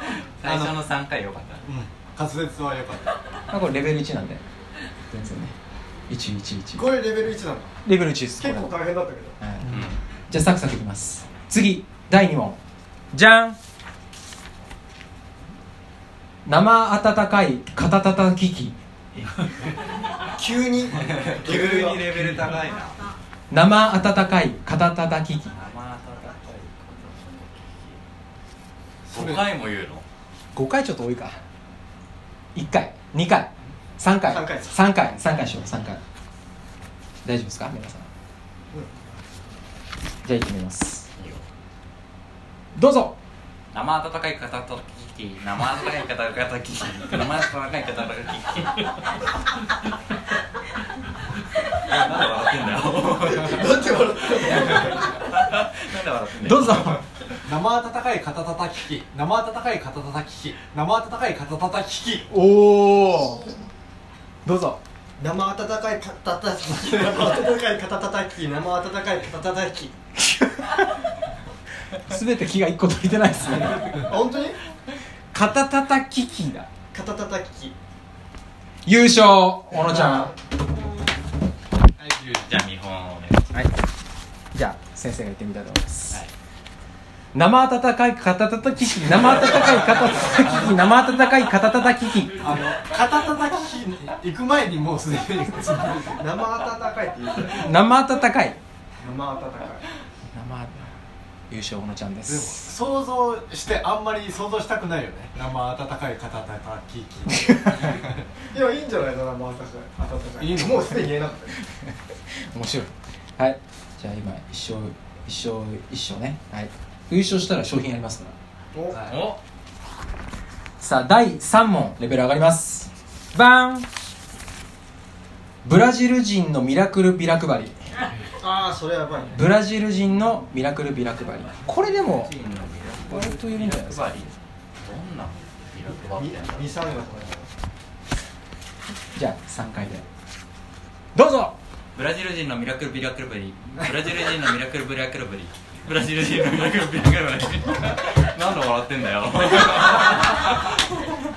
最初の3回よかったうん滑舌は良かったまあこれレベル1なんで全然ね111これレベル1なんだ。レベル1ですこれ結構大変だったけど。はいじゃあサクサクいきます次第2問じゃん生温かい肩たたき機急 に。レベルが。レベル高いな生温かい肩たたき機生そ温かいれ5回も言うの5回ちょっと多いか1回2回3回三3回回三回しよう3回大丈夫ですか皆さん、じゃあ行ってみますいいよどうぞ生温かい方とキキ生温かい方とキキ生温かい方とキキ なんで笑ってんだよなんて笑 なんで笑ってんだよどうぞ生温かい肩たたき機生温かい肩たたき機生温かい肩たたき機おおどうぞ生温かい肩たたき。生温かい肩たたき。生温かい肩たたき。全て気が1個足りてないですねあ、 本当に 肩たたき機だ肩たたき。優勝小野ちゃんはいリュウジじゃあ見本をねはいじゃあ先生が言ってみたいと思います、生温かい肩たたき機生温かい肩たたき機生温かい肩たたき機あの肩たたき機に行く前にもうすでに生温かいって言うから。生温かい生温かい。生優勝小野ちゃんででもす想像してあんまり想像したくないよね生温かい肩たたき機 いや、いいんじゃないの、生温かい。温かい。いいのもうすでに言えなかったよ。面白いはいじゃあ今一生一生一生ねはい優勝したら賞品ありますからおはいおさあ第3問レベル上がりますバーンブラジル人のミラクルビラ配りああそれやばいねブラジル人のミラクルビラ配りこれでもチームのミ割といるんじゃないですかラクル配りどんなミラクル配りなんだろう23月だねじゃあ3回でどうぞブラジル人のミラクルビラクルブリブラジル人のミラクルビラクルブリブラジル人のミラクルビラクルブリなんで笑ってんだよ